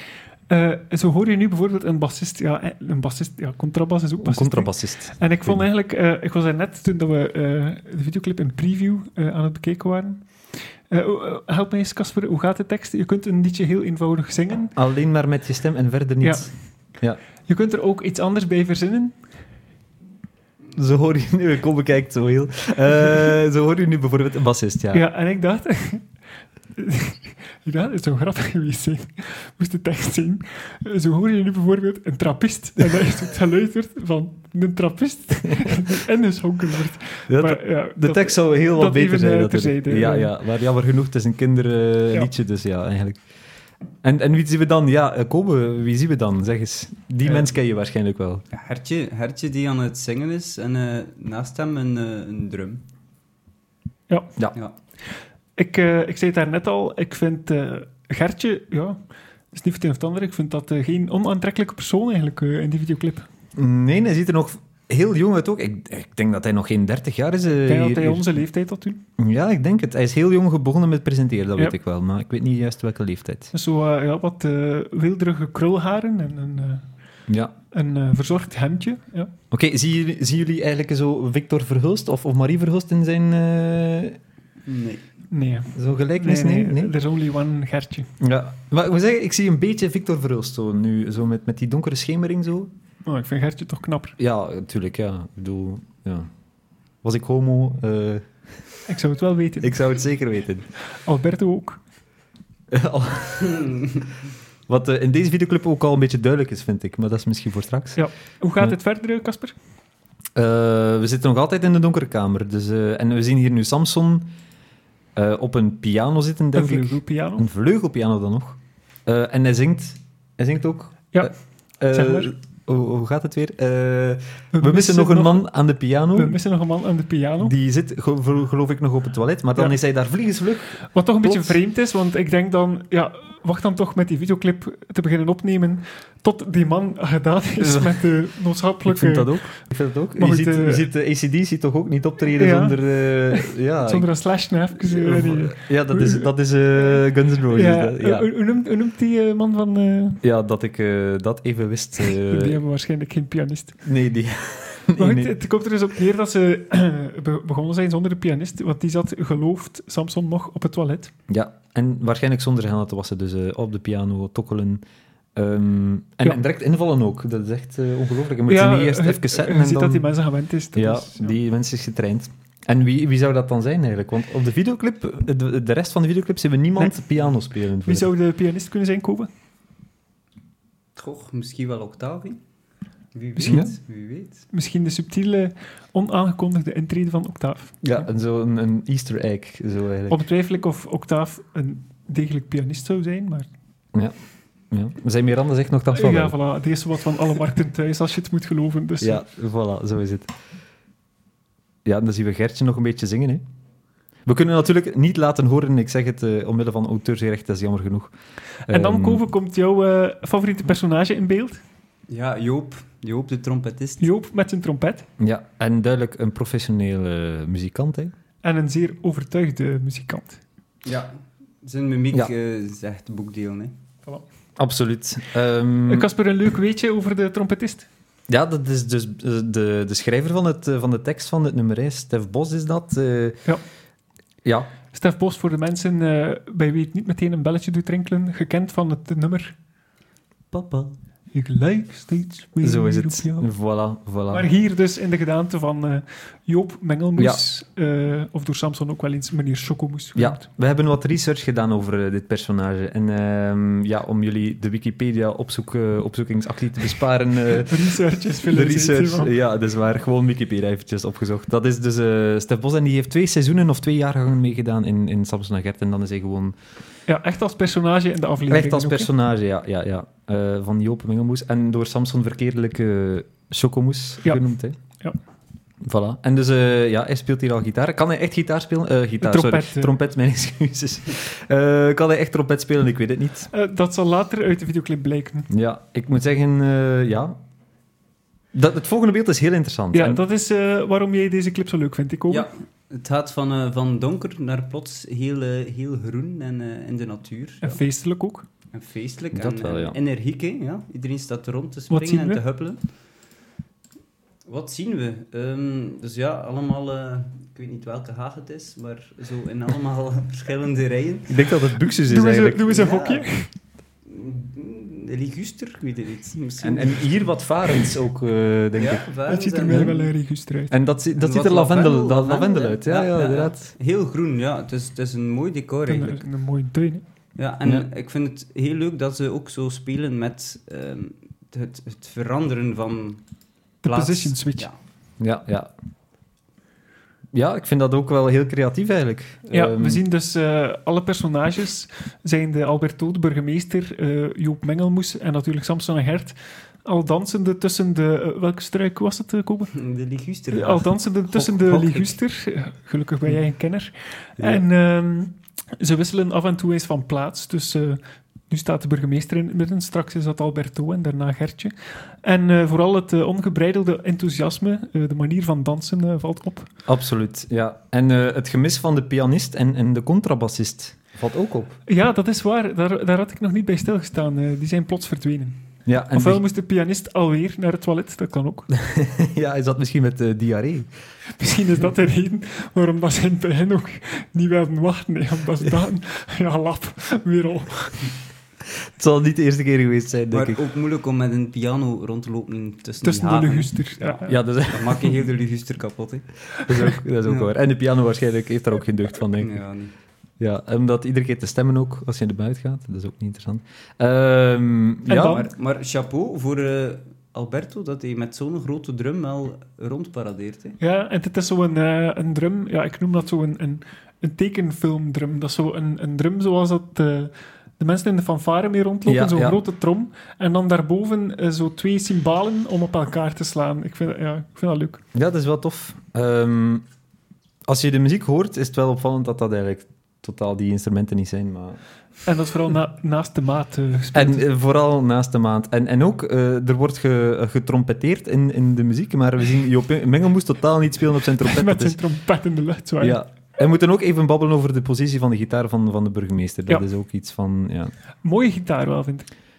Eh, zo hoor je nu bijvoorbeeld een bassist. Ja, eh, een bassist, ja, contrabas is ook Een bassist. contrabassist. En ik vond eigenlijk, eh, ik was er net toen dat we eh, de videoclip in preview eh, aan het bekeken waren. Eh, oh, eh, help mij eens, Casper, hoe gaat de tekst? Je kunt een liedje heel eenvoudig zingen. Alleen maar met je stem en verder niet. Je kunt er ook iets anders bij verzinnen. Zo hoor je nu, kom bekijk zo heel. Eh, zo hoor je nu bijvoorbeeld een bassist, ja. Ja, en ik dacht... ik dacht, het zou grappig geweest zijn. Moest de tekst zien. Eh, Zo hoor je nu bijvoorbeeld een trappist. En dat is het geluid wordt van een trappist die in is honken wordt. Dat- Maar ja, de dat- tekst zou heel wat dat beter even, zijn. eh, natuurlijk. terzijde, ja, ja. ja, maar jammer genoeg, het is een Ja. kinderliedje, dus ja, eigenlijk. En, en wie zien we dan? Ja, eh, Kobe, wie zien we dan? Zeg eens. Die Eh. mens ken je waarschijnlijk wel. Ja, Hertje, Hertje die aan het zingen is en eh, naast hem een, eh, een drum. Ja. Ja. Ik, eh, ik zei het daarnet al, ik vind eh, Gertje, ja, is niet het een of het ander, ik vind dat eh, geen onaantrekkelijke persoon eigenlijk eh, in die videoclip. Nee, hij ziet er nog heel jong uit ook. Ik, ik denk dat hij nog geen 30 jaar is. eh, Ik denk dat hier- hij hier- onze leeftijd had toen. Ja, ik denk het. Hij is heel jong begonnen met presenteren, dat Ja. weet ik wel. Maar ik weet niet juist welke leeftijd. Dus zo eh, ja, wat eh, wilderige krulharen en een, eh, Ja. een eh, verzorgd hemdje. Ja. Oké, zien, jullie- zien jullie eigenlijk zo Victor Verhulst of, of Marie Verhulst in zijn eh, Nee. Nee, zo'n gelijkenis? Nee, nee, There's only one Gertje. Ja. Maar ik moet zeggen, ik zie een beetje Victor Verhulst zo nu, zo met, met die donkere schemering zo. Oh, ik vind Gertje toch knapper. Ja, natuurlijk, ja. Ik bedoel, ja. Was ik homo? Eh, Ik zou het wel weten. ik zou het zeker weten. Alberto ook. Al- Wat eh, in deze videoclip ook al een beetje duidelijk is, vind ik. Maar dat is misschien voor straks. Hoe gaat Nee. het verder, eh, Casper? Eh, we zitten nog altijd in de donkere kamer. Dus, eh, en we zien hier nu Samson eh, op een piano zitten, Een denk ik. vleugelpiano. Een vleugelpiano dan nog. Eh, en hij zingt. Hij zingt ook. Ja, Eh, zeg maar. eh, hoe, hoe gaat het weer? Eh, we, missen nog een man aan de piano. We missen nog een man aan de piano. Die zit, ge- gel- geloof ik, nog op het toilet. Maar dan Ja. is hij daar vliegensvlug. Wat toch een Plots. beetje vreemd is, want ik denk dan, ja, wacht dan toch met die videoclip te beginnen opnemen tot die man gedaan is Ja. met de Ik noodzakelijke... vind dat ook. Ik vind dat ook. Maar Je goed, ziet, eh, je ziet de ACDC toch ook niet optreden Ja. zonder... eh, ja, Zonder een slash na even... eh, die- ik- ja, dat is, dat is eh, Guns N' Roses. ja, dat- Ja, Hoe, hoe noemt, hoe noemt die eh, man van... eh, ja, dat ik eh, dat even wist. eh, die hebben waarschijnlijk geen pianist. nee, die... Maar nee, goed, nee. het komt er dus op neer dat ze be- begonnen zijn zonder de pianist, want die zat, gelooft Samson, nog op het toilet. Ja, en waarschijnlijk zonder handen te wassen, dus eh, op de piano tokkelen. Ehm, en, Ja. en direct invallen ook, dat is echt eh, ongelooflijk. Je moet Ja, ze niet eerst eh, even Je zetten. en ziet dan... dat die mensen gewend is. dat ja, is- ja. die mensen is getraind. En wie, wie zou dat dan zijn eigenlijk? Want op de videoclip, de, de rest van de videoclip, zien we niemand piano spelen. Wie zou de pianist kunnen zijn, Kobe? Toch, misschien wel Octavie? Wie weet, Misschien, wie weet. Misschien de subtiele, onaangekondigde intrede van Octaaf. Ja, en zo een, een easter egg. Zo eigenlijk. Ongetwijfeld ik of Octaaf een degelijk pianist zou zijn, maar Ja. Zijn Miranda zegt nog dat van ja, wel. voilà, het eerste wat van alle markten thuis, als je het moet geloven. Dus Ja, voilà, zo is het. Ja, en dan zien we Gertje nog een beetje zingen, hè. We kunnen natuurlijk niet laten horen, ik zeg het eh, omwille van auteursrecht, dat is jammer genoeg. En dan, Ehm, Koven, komt jouw eh, favoriete personage in beeld. Ja, Joop. Joop, de trompetist. Joop met zijn trompet. Ja, en duidelijk een professionele muzikant, hè. En een zeer overtuigde muzikant. Ja. Zijn mimiek Ja. eh, is echt boekdeel, hè. Absoluut. Ehm, Eh, Casper, een leuk weetje over de trompetist. ja, dat is dus eh, de, de schrijver van, het, eh, van de tekst van het nummer, hè. Stef Bos is dat. eh. Ja. Ja, Stef Bos, voor de mensen eh, bij wie het niet meteen een belletje doet rinkelen, gekend van het nummer. Papa. Ik lijk steeds meer Zo is op het. jou. Voilà, voilà. Maar hier dus in de gedaante van eh, Joop Mengelmoes, eh, of door Samson ook wel eens meneer Chocomoes Ja, genoemd. we hebben wat research gedaan over eh, dit personage. En ehm, ja, om jullie de Wikipedia-opzoekingsactie te besparen... eh, Research is veel de leuker, research, man. ja, dat is waar. Gewoon Wikipedia eventjes opgezocht. Dat is dus eh Stef Bos en die heeft twee seizoenen of twee jaargangen meegedaan in, in Samson en Gert. En dan is hij gewoon Ja, echt als personage in de aflevering. Echt als ook, hè. personage, ja. ja, ja. Eh, van Joop Mengelmoes. En door Samson verkeerdelijk eh Chocomoes Ja. genoemd, hè. Ja. Voilà. En dus, eh, ja, hij speelt hier al gitaar. Kan hij echt gitaar spelen? Eh, gitaar, Trompet, sorry. eh. Trompet, mijn excuses. Eh, kan hij echt trompet spelen? Ik weet het niet. Eh, dat zal later uit de videoclip blijken. Ja, ik moet zeggen, eh, ja... Dat, het volgende beeld is heel interessant. Ja, En- dat is eh, waarom jij deze clip zo leuk vindt. Ik ook. Ja, het gaat van, eh, van donker naar plots heel, eh, heel groen en eh, in de natuur. En feestelijk ook. En feestelijk Dat en, wel, en ja. energiek. hè, Ja? Iedereen staat rond te zien springen en we? te huppelen. Wat zien we? Ehm, dus ja, allemaal, eh, ik weet niet welke haag het is, maar zo in allemaal verschillende rijen. Ik denk dat het buxus Dus is, Doe eens, een- eigenlijk. doe eens een Ja. hokje. Mm, Liguster, ik weet het niet. Misschien. En, en hier wat varens ook, eh, denk ik. ja, varens Dat ziet er en- mij wel een register uit. En dat, zie- dat Wat ziet er lavendel, lavendel, lavendel lavendel, uit. ja. Ja, ja, Ja, ja. inderdaad. Heel groen, ja. Het is, het is een mooi decor En eigenlijk. een, een mooie tuin. hè. Ja, en Ja. ik vind het heel leuk dat ze ook zo spelen met ehm, het, het veranderen van De plaats. position switch. Ja. Ja, ja. Ja, ik vind dat ook wel heel creatief eigenlijk. Ja, Ehm, we zien dus eh, alle personages zijn de Alberto, de burgemeester, eh, Joop Mengelmoes en natuurlijk Samson en Gert. Al dansende tussen de... eh, welke struik was het, eh, Kobe? De liguster. ja. Al dansende tussen de gok ik. liguster. Eh, Gelukkig ben jij een kenner. Ja. En ehm, ze wisselen af en toe eens van plaats. Dus eh, nu staat de burgemeester in het midden. Straks is dat Alberto en daarna Gertje. En eh, vooral het eh, ongebreidelde enthousiasme, eh, de manier van dansen eh, valt op. Absoluut, ja. En eh, het gemis van de pianist en, en de contrabassist valt ook op. Ja, dat is waar. Daar, daar had ik nog niet bij stilgestaan. Eh, die zijn plots verdwenen. Ja, en Ofwel die- moest de pianist alweer naar het toilet, dat kan ook. ja, is dat misschien met eh, diarree? Misschien is dat de reden waarom dat ze in het begin ook niet wilden wachten. Nee, omdat ze dachten, ja, lap, weer al. Het zal niet de eerste keer geweest zijn, denk Maar ik. ook moeilijk om met een piano rond te lopen tussen, Tussen die de hagen. luguster. Ja. Ja, dat is, Dan maak je heel de liguster kapot, hè. dat is ook, dat is ook Ja. waar. En de piano waarschijnlijk heeft daar ook geen deugd van, denk ik. Ja, nee. Ja, omdat iedere keer te stemmen ook, als je naar buiten gaat. Dat is ook niet interessant. Ehm, ja, dan? maar- Maar, maar chapeau voor eh, Alberto, dat hij met zo'n grote drum wel rondparadeert, hè. Ja, en het is zo'n eh een drum, ja, ik noem dat zo'n een, een tekenfilmdrum. Dat is zo een, een drum zoals dat eh, de mensen in de fanfare mee rondlopen, Ja, zo'n ja. grote trom. En dan daarboven eh, zo twee cymbalen om op elkaar te slaan. Ik vind, dat- ja, ik vind dat leuk. Ja, dat is wel tof. Ehm, als je de muziek hoort, is het wel opvallend dat dat eigenlijk totaal die instrumenten niet zijn. Maar... En dat is vooral na- naast de maat eh, gespeeld. En eh, vooral naast de maand. En, en ook, eh, er wordt ge, getrompeteerd in, in de muziek, maar we zien Joop moest totaal niet spelen op zijn trompet. Met Dat zijn is- trompet in de lucht. Zo, hè. ja. En we moeten ook even babbelen over de positie van de gitaar van, van de burgemeester. Dat Ja. is ook iets van... Ja. Mooie gitaar wel, vind ik.